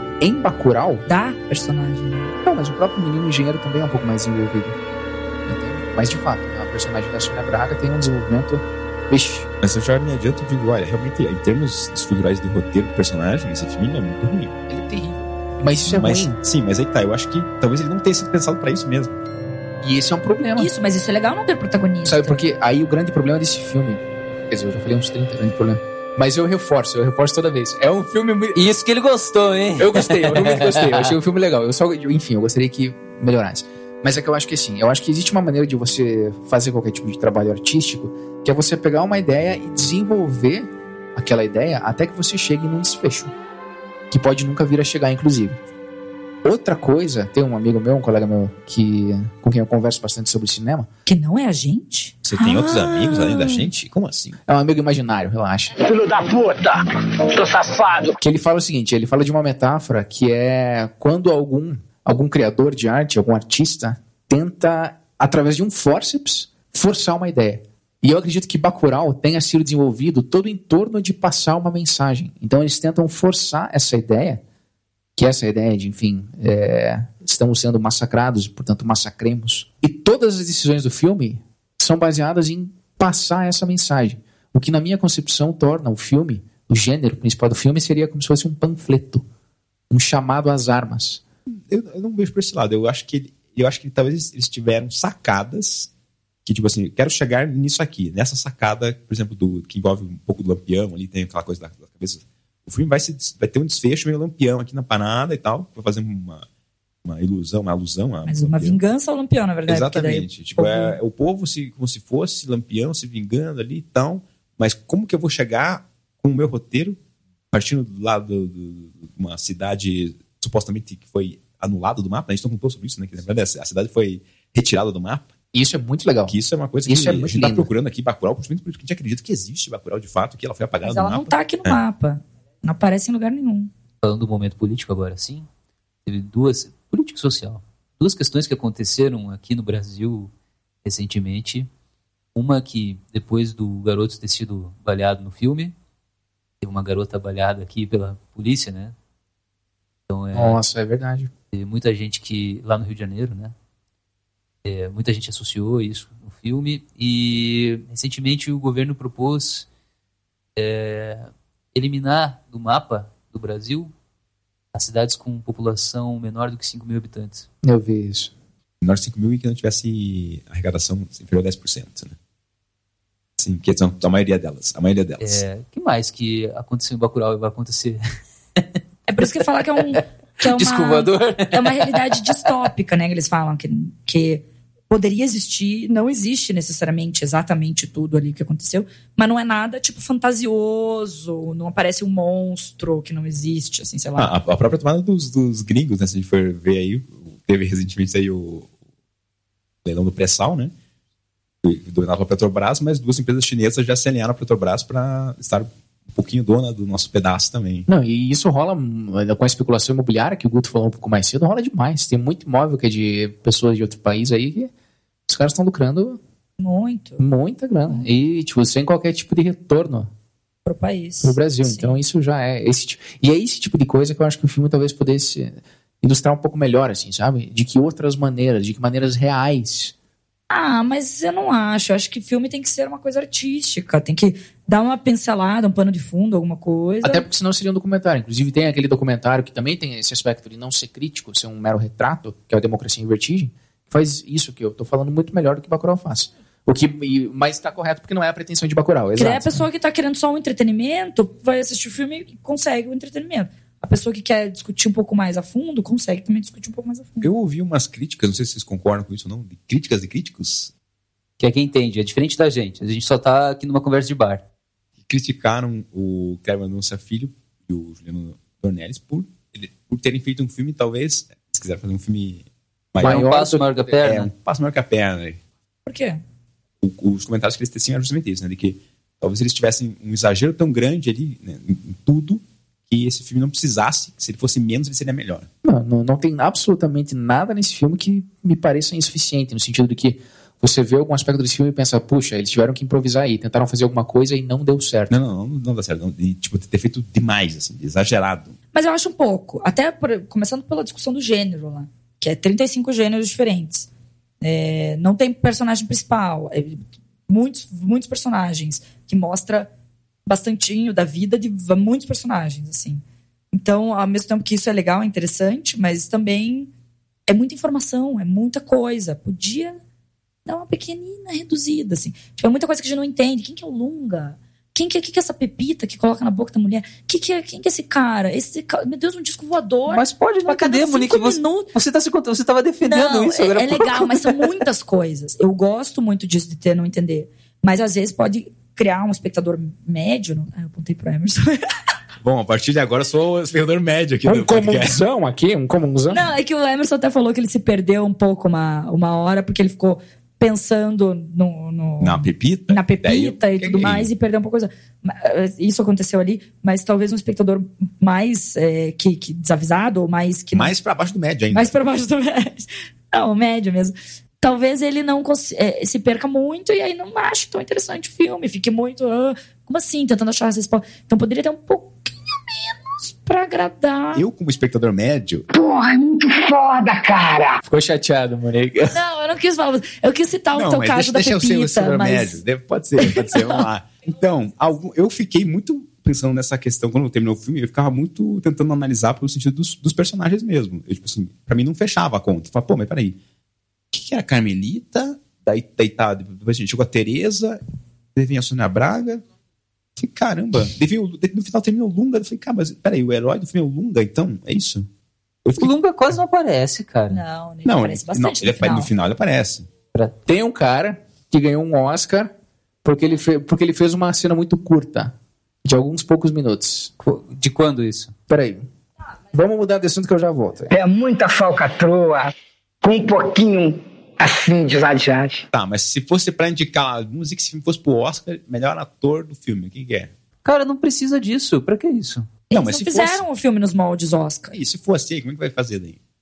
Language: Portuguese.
Em Bacurau, Da personagem. não, mas o próprio menino engenheiro também é um pouco mais desenvolvido. Entende? Mas de fato, a personagem da Sônia Braga tem um desenvolvimento. Vixe, Mas eu já me adianto, eu digo, olha, realmente, em termos estruturais de roteiro do personagem, esse filme é muito ruim. ele é terrível. Mas isso é mas, ruim. Sim, mas aí tá, eu acho que talvez ele não tenha sido pensado pra isso mesmo. E esse é um problema. Isso, mas isso é legal não ter protagonista. Sabe porque aí o grande problema desse filme. Quer dizer, eu já falei uns 30 grandes problemas. Mas eu reforço, eu reforço toda vez. É um filme muito. Isso que ele gostou, hein? Eu gostei, eu realmente gostei. Eu achei o filme legal. Eu só, enfim, eu gostaria que melhorasse. Mas é que eu acho que assim, eu acho que existe uma maneira de você fazer qualquer tipo de trabalho artístico, que é você pegar uma ideia e desenvolver aquela ideia até que você chegue num desfecho. Que pode nunca vir a chegar, inclusive. Outra coisa, tem um amigo meu, um colega meu, que, com quem eu converso bastante sobre cinema, Que não é a gente? Você tem outros Ah. amigos além da gente? Como assim? é um amigo imaginário, relaxa. Filho da puta! Tô safado! que ele fala o seguinte, ele fala de uma metáfora que é quando algum algum criador de arte, algum artista tenta através de um forceps forçar uma ideia. E eu acredito que Bacurau tenha sido desenvolvido todo em torno de passar uma mensagem. Então eles tentam forçar essa ideia, que é essa ideia de, enfim, é, estamos sendo massacrados, portanto massacremos. E todas as decisões do filme são baseadas em passar essa mensagem. O que na minha concepção torna o filme, o gênero principal do filme seria como se fosse um panfleto, um chamado às armas. Eu, eu não vejo por esse lado. Eu acho que eu acho que talvez eles tiveram sacadas que, tipo assim, quero chegar nisso aqui. Nessa sacada, por exemplo, do, que envolve um pouco do lampião ali, tem aquela coisa da, da cabeça. O filme vai, se, vai ter um desfecho meio lampião aqui na parada e tal, vai fazer uma, uma ilusão, uma alusão a Mas uma lampião. vingança ao Lampião, na verdade. porque daí Exatamente. Tipo, o é, povo- o povo se, como se fosse lampião se vingando ali e tal. Mas como que eu vou chegar com o meu roteiro, partindo do lado de uma cidade supostamente que foi anulada do mapa? A gente não contou sobre isso, né? Que na verdade a cidade foi retirada do mapa. Isso é muito legal. Que isso é uma coisa Isso que é a gente tá lindo. procurando aqui, Bacurau, principalmente porque a gente acredita que existe Bacurau de fato, que ela foi apagada Mas do ela não tá aqui no É. mapa. Não aparece em lugar nenhum. Falando do momento político agora, sim. Teve duas. Político e social. Duas questões que aconteceram aqui no Brasil recentemente. Uma que, depois do garoto ter sido baleado no filme, teve uma garota baleada aqui pela polícia, né? Então é. Nossa, é verdade. Teve muita gente que lá no Rio de Janeiro, né? É, muita gente associou isso no filme e recentemente o governo propôs é, eliminar do mapa do Brasil as cidades com população menor do que 5 mil habitantes. Eu vi isso. Menor de 5 mil e que não tivesse arrecadação inferior a 10%. Né? Sim, que são a maioria delas. A maioria delas. É, que mais que aconteceu em Bacurau e vai acontecer? É por isso que fala que é um. Que é uma, Desculpador. é uma realidade distópica, né? Que eles falam que, que poderia existir, não existe necessariamente exatamente tudo ali que aconteceu, mas não é nada tipo fantasioso, não aparece um monstro que não existe, assim, sei lá. Ah, a, a própria tomada dos, dos gringos, né? Se a gente for ver aí, teve recentemente aí o leilão do pré-sal, né? Dominado pela Petrobras, mas duas empresas chinesas já se alinharam à Petrobras para estar pouquinho dona do nosso pedaço também. Não, e isso rola com a especulação imobiliária, que o Guto falou um pouco mais cedo, rola demais. Tem muito imóvel que é de pessoas de outro país aí que os caras estão lucrando Muito muita grana. E, tipo, sem qualquer tipo de retorno pro país. pro Brasil. Sim. Então isso já é. Esse, e é esse tipo de coisa que eu acho que o filme talvez pudesse ilustrar um pouco melhor, assim, sabe? De que outras maneiras, de que maneiras reais. Ah, mas eu não acho. Eu acho que filme tem que ser uma coisa artística. Tem que dar uma pincelada, um pano de fundo, alguma coisa. Até porque senão seria um documentário. Inclusive tem aquele documentário que também tem esse aspecto de não ser crítico, ser um mero retrato, que é o Democracia em Vertigem, faz isso que eu tô falando muito melhor do que Bacurau faz. O que, e- mas está correto porque não é a pretensão de Bacurau, Que daí a exato. pessoa que tá querendo só um entretenimento vai assistir o filme e consegue o entretenimento. A pessoa que quer discutir um pouco mais a fundo consegue também discutir um pouco mais a fundo. Eu ouvi umas críticas, não sei se vocês concordam com isso ou não, de críticas de críticos, Que é quem entende, é diferente da gente. A gente só tá aqui numa conversa de bar. criticaram o Cleber Mendonça Filho e o Juliano Dornelles por, por terem feito um filme, talvez, se quiser fazer um filme Mas maior, um passo maior que a é, um perna. passo maior que a perna. Por quê? O- os comentários que eles teciam eram justamente isso, né? De que talvez eles tivessem um exagero tão grande ali né, em, em tudo que esse filme não precisasse, que se ele fosse menos, ele seria melhor. Não, não, não tem absolutamente nada nesse filme que me pareça insuficiente, no sentido de que você vê algum aspecto desse filme e pensa, puxa, eles tiveram que improvisar aí, tentaram fazer alguma coisa e não deu certo. Não, não, não, não dá certo. Não, e, tipo, ter feito demais, assim, exagerado. Mas eu acho um pouco. Até por- começando pela discussão do gênero lá, que é 35 gêneros diferentes. É, não tem personagem principal. é muitos, muitos personagens que mostra bastantinho da vida de muitos personagens, assim. Então, ao mesmo tempo que isso é legal, é interessante, mas também é muita informação, é muita coisa. Podia dar uma pequenina reduzida, assim. Tipo, é muita coisa que a gente não entende. Quem que é o Lunga? Quem que, é- que, é essa pepita que coloca na boca da mulher? Que que é, quem que é esse cara? Esse Meu Deus, um disco voador. Mas pode, cadê, cinco Monique? Você, você, tá se contando, você tava defendendo Não, isso é, agora. é pouco. legal, mas são muitas coisas. Eu gosto muito disso, de ter não entender. Mas às vezes pode criar um espectador médio. Não? Ah, eu apontei pro Emerson. Bom, a partir de agora eu sou o espectador médio aqui Um do podcast. comunzão aqui, um comunzão. Não, é que o Emerson até falou que ele se perdeu um pouco uma, uma hora, porque ele ficou pensando no, no- Na pepita? na pepita e tudo mais e perdeu um pouco coisa. Mas, Isso aconteceu ali, mas talvez um espectador mais é, que, que desavisado ou mais que Mais pra baixo do médio ainda. mais para baixo do médio. Não, médio mesmo. Talvez ele não é, se perca muito e aí não ache tão interessante o filme. Fique muito. ah, como assim? Tentando achar as respostas. Então poderia ter um menos pra agradar. Eu, como espectador médio, Porra, é muito foda, cara! Ficou chateado, Monique. Não, eu não quis falar. Eu quis citar o não, teu mas caso deixa, da deixa eu ser o Pepita, espectador mas. médio. Deve- Pode ser, pode ser. Vamos lá. Então, algum- eu fiquei muito pensando nessa questão. Quando eu terminou o filme, eu ficava muito tentando analisar pelo sentido dos, dos personagens mesmo. Eu, tipo assim, pra mim não fechava a conta. Eu falava, pô, mas peraí. O que, que era a Carmelita? Daí, daí tá, depois a gente chegou a Tereza, daí vem a Sônia Braga. Falei, caramba, no final terminou o Lunga. Eu falei, cara, mas peraí, o herói do filme é o Lunga, então? É isso? Eu O fiquei, Lunga quase não aparece, cara. Não, ele não, aparece não, bastante ele, no final. no final ele aparece. Tem um cara que ganhou um Oscar porque ele, fe- porque ele fez uma cena muito curta, de alguns poucos minutos. De quando isso? Peraí. Vamos mudar de assunto que eu já volto. É muita falcatrua, com um pouquinho assim de exagerado. Tá, mas se fosse pra indicar, vamos dizer que se filme fosse pro Oscar, melhor ator do filme, quem que é? Cara, não precisa disso. Pra que isso? Eles Não, não, mas se fizeram o filme nos moldes Oscar. E se fosse aí, como é que vai fazer daí?